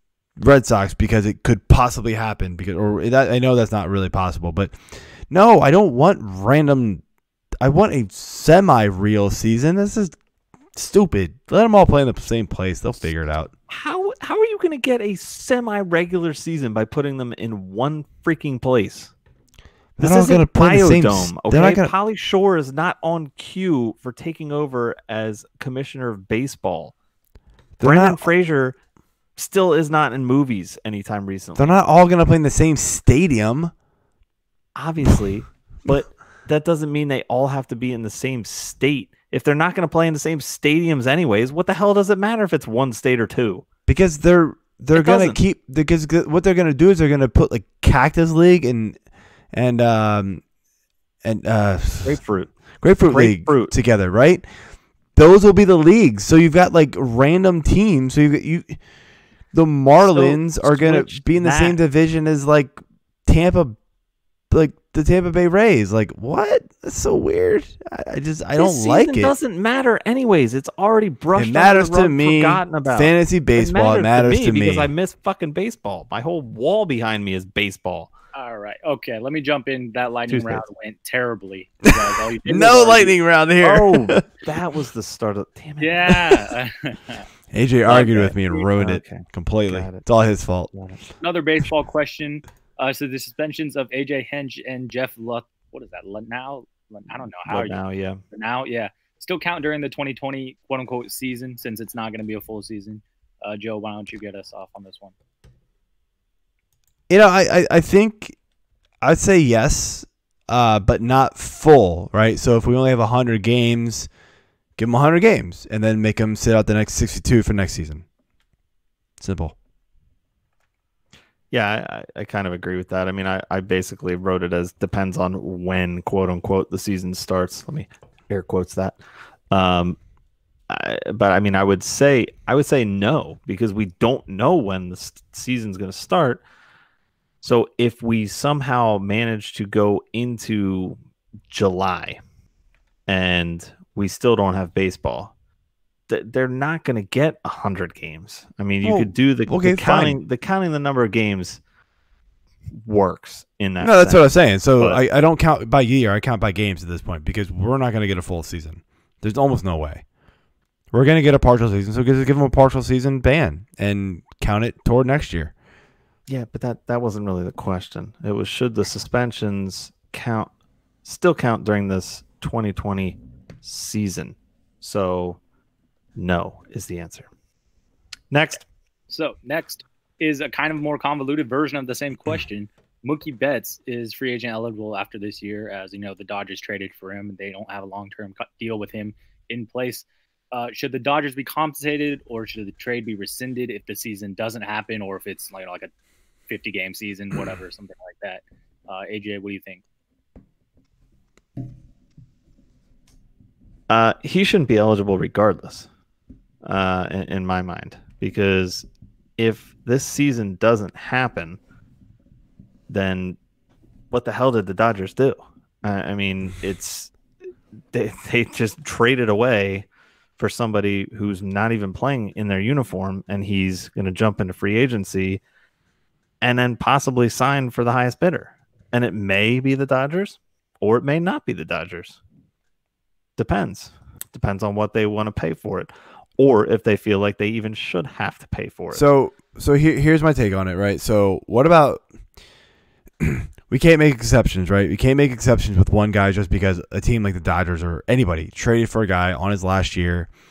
Red Sox because it could possibly happen. Because or that I know that's not really possible, but no, I don't want random. I want a semi-real season. This is stupid. Let them all play in the same place. They'll figure it out. How how are you going to get a semi-regular season by putting them in one freaking place? They're not isn't play the Biodome, okay? gonna- Pauly Shore is not on cue for taking over as commissioner of baseball. They're Brendan not. Fraser still is not in movies anytime recently. They're not all gonna play in the same stadium. obviously, but that doesn't mean they all have to be in the same state. If they're not going to play in the same stadiums anyways, what the hell does it matter if it's one state or two? because they're they're It gonna doesn't. keep because what they're gonna do is they're gonna put like Cactus League and and um and uh Grapefruit. Grapefruit League Grapefruit. together, right? Those will be the leagues. So you've got like random teams. So you you the Marlins are gonna be in the same division as like Tampa, like the Tampa Bay Rays. Like what? That's so weird. I, I just I don't like season it. doesn't matter anyways. It's already brushed It matters under the to me. forgotten about. Fantasy baseball. It matters, to me. because I miss fucking baseball. My whole wall behind me is baseball. All right, okay. Let me jump in. That lightning Two round went terribly. You guys, all you did was no lightning round here. Oh, that was the start of. Damn it. Yeah. AJ argued Okay. with me and ruined Okay. it completely. It. It's all his fault. Another baseball question. Uh, so the suspensions of AJ Hinch and Jeff Luhnow. What is that? now? I don't know how now, yeah. now. Yeah, still count during the 2020 quote unquote season since it's not going to be a full season. Uh, Joe, why don't you get us off on this one? You know, I, I, I think I'd say yes. uh, but not full, right? So if we only have 100 games, give them 100 games and then make them sit out the next 62 for next season. Simple. Yeah, I, I kind of agree with that. I mean, I, I basically wrote it as depends on when, quote unquote, the season starts. Let me air quotes that. Um, I, but I mean, I would say I would say no because we don't know when the season's going to start. So if we somehow manage to go into July and we still don't have baseball, they're not going to get hundred games. I mean, you Oh, could do the, okay, the counting. The counting the number of games works in that. No, that's what I was saying. So But- I, I don't count by year. I count by games at this point because we're not going to get a full season. There's almost no way. We're going to get a partial season. So just give them a partial season ban and count it toward next year. Yeah, but that that wasn't really the question. It was should the suspensions count still count during this 2020 season? So no is the answer. Next. So next is a kind of more convoluted version of the same question. Mookie Betts is free agent eligible after this year, as you know the Dodgers traded for him. and They don't have a long term deal with him in place. Uh, should the Dodgers be compensated, or should the trade be rescinded if the season doesn't happen, or if it's like like a 50 game season, whatever, something like that? Uh, AJ, what do you think? Uh, he shouldn't be eligible regardless, uh, in, in my mind, because if this season doesn't happen, then what the hell did the Dodgers do? I mean, it's they they just traded away for somebody who's not even playing in their uniform, and he's going to jump into free agency, and then possibly sign for the highest bidder, and it may be the Dodgers, or it may not be the Dodgers. Depends. Depends on what they want to pay for it, or if they feel like they even should have to pay for it. So so here, here's my take on it, right? So what about we can't make exceptions, right? We can't make exceptions with one guy just because a team like the Dodgers or anybody traded for a guy on his last year,